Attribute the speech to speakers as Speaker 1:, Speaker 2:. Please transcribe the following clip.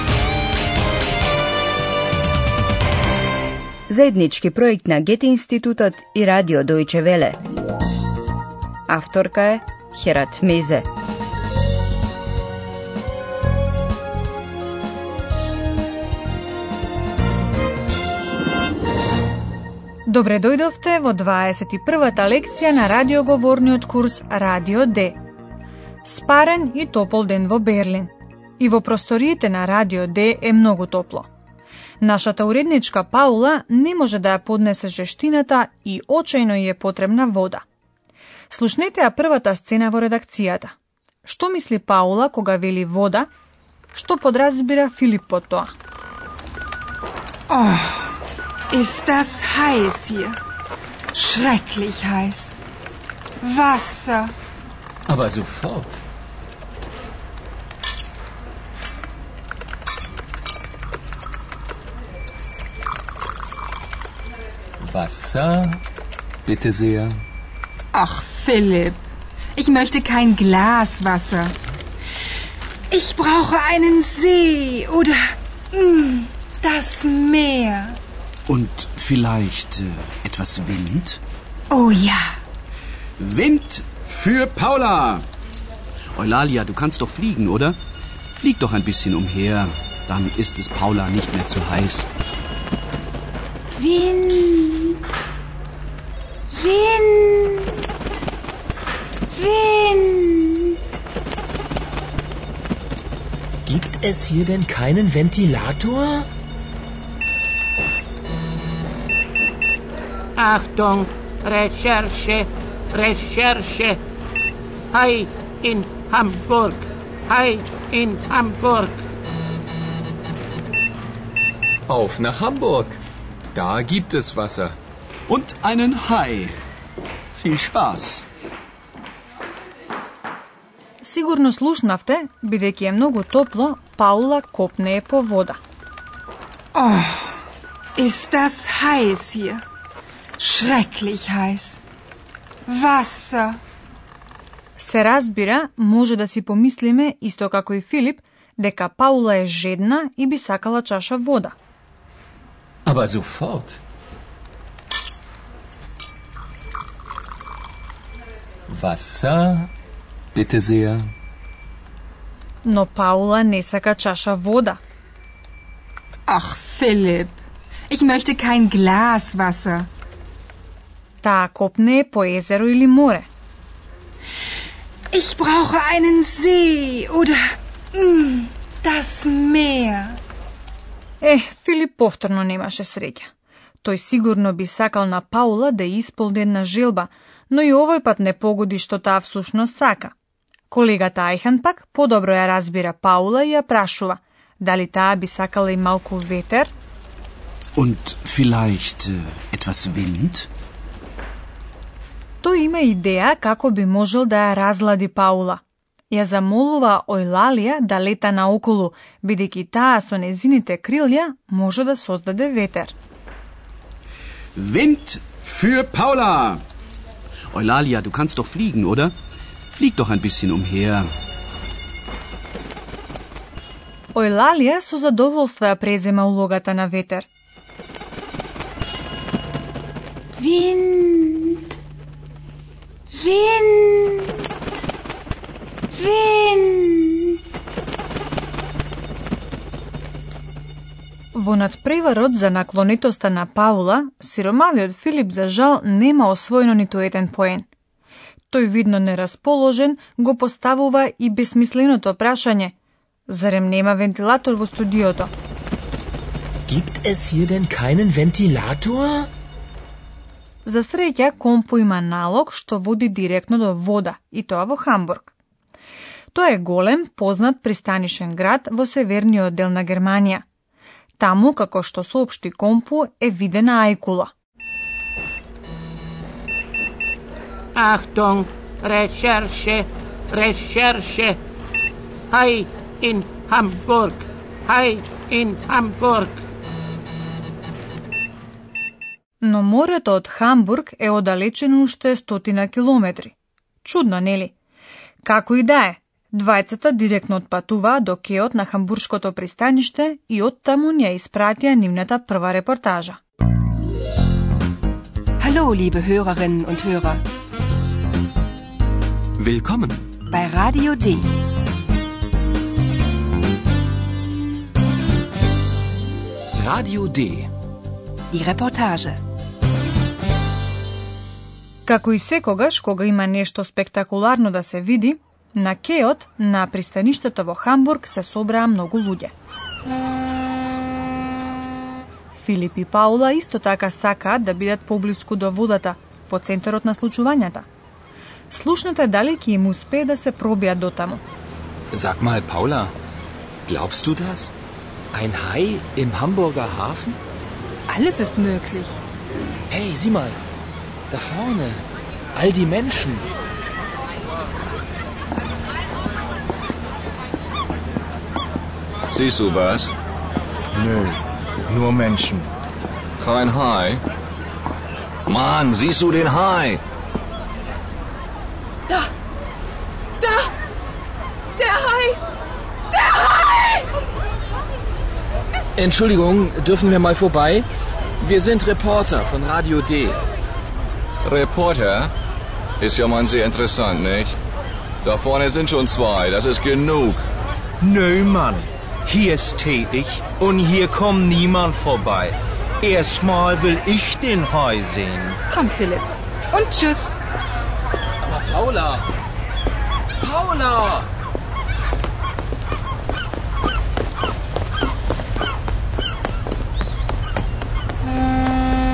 Speaker 1: Заеднички проект на Гете институтот и Радио Дојче Веле. Авторка е Херат Мезе.
Speaker 2: Добре дојдовте во 21-та лекција на радиоговорниот курс Радио Д. Спарен и топол ден во Берлин. И во просториите на Радио Д е многу топло. Нашата уредничка Паула не може да ја поднесе жештината и очајно ја е потребна вода. Слушнете ја првата сцена во редакцијата. Што мисли Паула кога вели вода? Што подразбира Филип по тоа?
Speaker 3: Oh. Ist das heiß hier? Schrecklich heiß. Wasser.
Speaker 4: Aber sofort. Wasser, bitte sehr.
Speaker 3: Ach, Philipp, ich möchte kein Glas Wasser. Ich brauche einen See oder mm, das Meer.
Speaker 5: Und vielleicht äh, etwas Wind?
Speaker 3: Oh ja.
Speaker 5: Wind für Paula. Eulalia, du kannst doch fliegen, oder? Flieg doch ein bisschen umher. Dann ist es Paula nicht mehr zu heiß.
Speaker 6: Wind. Wind. Wind.
Speaker 4: Gibt es hier denn keinen Ventilator?
Speaker 7: Achtung, Recherche, Recherche. Hai in Hamburg, Hai in Hamburg.
Speaker 4: Auf nach Hamburg. Da gibt es Wasser.
Speaker 5: Und einen Hai. Viel Spaß.
Speaker 2: Сигурно слушнавте, бидејќи е многу топло, Паула копнее по вода.
Speaker 3: Oh, ist das heiß hier. Schrecklich heiß. Wasser.
Speaker 2: Се разбира, може да си помислиме, исто како и Филип, дека Паула е жедна и би сакала чаша вода.
Speaker 4: Aber sofort. Wasser, bitte sehr.
Speaker 2: Но Паула не сака чаша вода.
Speaker 3: Ach, Philipp, ich möchte kein Glas Wasser.
Speaker 2: Таа копне по езеро или море.
Speaker 3: Ich brauche einen See oder mm, das Meer.
Speaker 2: Е, Филип повторно немаше среќа. Тој сигурно би сакал на Паула да исполни една желба, но и овој пат не погоди што таа всушност сака. Колегата Ајхан пак подобро ја разбира Паула и ја прашува дали таа би сакала и малку ветер,
Speaker 5: Und vielleicht äh, etwas Wind?
Speaker 2: Тој има идеја како би можел да ја разлади Паула. Ја замолува Ојлалија да лета наоколу, бидејќи таа со незините крилја може да создаде ветер.
Speaker 5: Wind für Paula. Eulalia, du kannst doch fliegen, oder? Flieg doch ein bisschen umher.
Speaker 2: Ојлалија со задоволство ја презема улогата на ветер.
Speaker 6: Wind. Wind. Wind.
Speaker 2: Во надпреварот за наклонитоста на Паула, сиромавиот Филип за жал нема освоено ниту еден поен. Тој видно нерасположен го поставува и безсмисленото прашање Зарем нема вентилатор во студиото?
Speaker 4: Gibt es hier denn keinen Ventilator?
Speaker 2: За среќа, Компо има налог што води директно до вода, и тоа во Хамбург. Тоа е голем, познат пристанишен град во северниот дел на Германија. Таму, како што соопшти Компо, е видена ајкула.
Speaker 7: Achtung, решерше, решерше, хај ин Хамбург, хај ин Хамбург.
Speaker 2: Но морето од Хамбург е оддалечено уште стотина километри. Чудно, нели? Како и да е, двајцата директно отпатуваа до кеот на Хамбуршкото пристаниште и оттаму ја испратија нивната прва репортажа.
Speaker 8: Hallo, liebe Hörerinnen und Hörer.
Speaker 4: Willkommen.
Speaker 8: Bei Radio D.
Speaker 4: Radio D.
Speaker 8: Die Reportage.
Speaker 2: Како и секогаш, кога има нешто спектакуларно да се види, на кеот на пристаништето во Хамбург се собраа многу луѓе. Филип и Паула исто така сакаат да бидат поблиску до водата, во центарот на случувањата. Слушнете дали ќе им успее да се пробијат до таму.
Speaker 4: Sag mal, Paula, glaubst du das? Ein Hai im Hamburger Hafen?
Speaker 8: Alles ist möglich.
Speaker 4: Hey, sieh mal, da vorne, all die Menschen.
Speaker 9: Siehst du was?
Speaker 10: Nö, nur Menschen.
Speaker 9: Kein Hai? Mann, siehst du den Hai?
Speaker 3: Da! Da! Der Hai!
Speaker 4: Entschuldigung, dürfen wir mal vorbei? Wir sind Reporter von Radio D.
Speaker 9: Reporter? Ist ja mal sehr interessant, nicht? Da vorne sind schon zwei, das ist genug.
Speaker 10: Nö, Mann. Hier ist tätig und hier kommt niemand vorbei. Erstmal will ich den Hai sehen.
Speaker 8: Komm, Philipp. Und tschüss.
Speaker 4: Aber Paula! Paula!